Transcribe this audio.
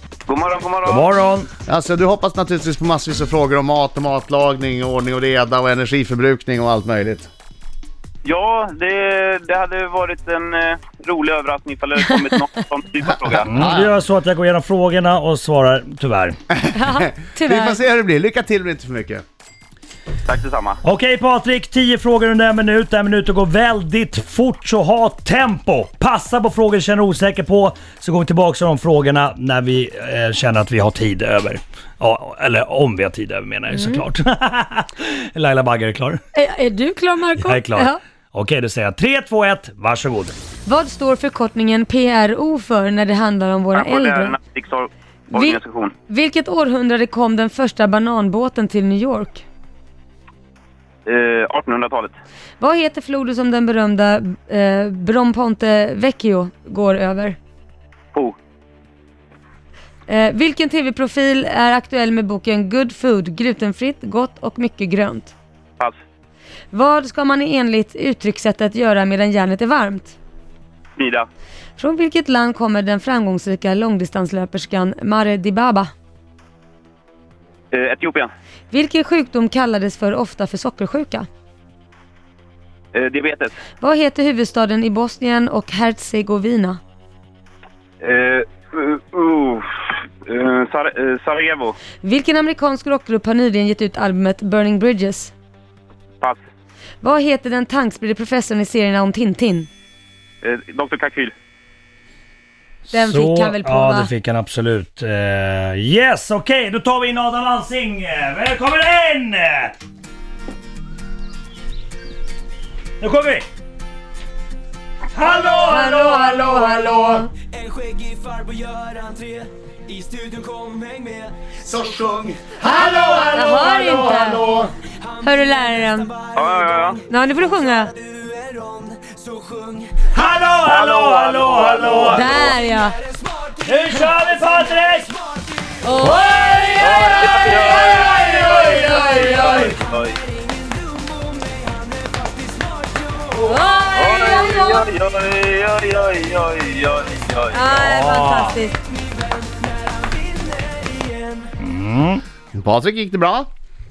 God morgon, god morgon. God morgon! Alltså du hoppas naturligtvis på massvis av frågor om mat och matlagning, ordning och reda och energiförbrukning och allt möjligt. Ja, det, det hade varit en eh, rolig överraskning ifall det hade kommit något sånt typ av fråga. Mm, vi gör så att jag går igenom frågorna och svarar tyvärr. Ja, Vi får tyvärr. se hur det blir. Lycka till men inte för mycket. Tack detsamma. Okej Patrik, 10 frågor under en minut. En minut och går väldigt fort så ha tempo. Passa på frågor du känner dig osäker på så går vi tillbaka till de frågorna när vi eh, känner att vi har tid över. Ja, eller om vi har tid över menar jag såklart. Laila Bagge, är du klar? Är, är du klar Marco? Jag är klar. Ja. Okej, då säger jag 3, 2, 1, varsågod. Vad står förkortningen PRO för när det handlar om våra äldre? Pensionärernas riksorganisation. Vilket århundrade kom den första bananbåten till New York? Eh, 1800-talet. Vad heter floden som den berömda eh, Bromponte Vecchio går över? Po. Eh, vilken tv-profil är aktuell med boken Good Food, glutenfritt, gott och mycket grönt? Pass. Vad ska man enligt uttryckssättet göra medan järnet är varmt? Smida. Från vilket land kommer den framgångsrika långdistanslöperskan Mare Dibaba? Eh, Etiopien. Vilken sjukdom kallades för ofta för sockersjuka? Eh, diabetes. Vad heter huvudstaden i Bosnien och Herzegovina? Eh, uh, uh, eh, Sar- eh, Sarajevo. Vilken amerikansk rockgrupp har nyligen gett ut albumet Burning Bridges? Pass. Vad heter den tankspridde professorn i serierna om Tintin? Eh, Dr. Kakyl. Den så, fick han väl på, Ja, va? det fick han absolut. Eh, yes, okej, då tar vi in Adam Alsing. Eh, Välkommen in! Nu kommer vi! Hallå, hallå, hallå, hallå! En skäggig farbror gör entré I studion kom häng med Så sjung Hallå, hallå, Jag hör hallå, inte. hallå! Han Hör du läraren? blir Ja, ja, ja. Ja, nu får du sjunga. du en rond Så sjung Hallå, hallå, hallå, hallå! Där ja! Är en smarting, Nu kör vi Patrik! smarting Oj, oj, oj, oj, oj, oj, oj! Eh, Ingen dum om mig Han är faktiskt smart jo Oj, oj, oj! Oj, oj, oj, oj, oj, oj, oj. Ja, det är fantastiskt. Min vän när han vinner igen Patrik, gick det bra?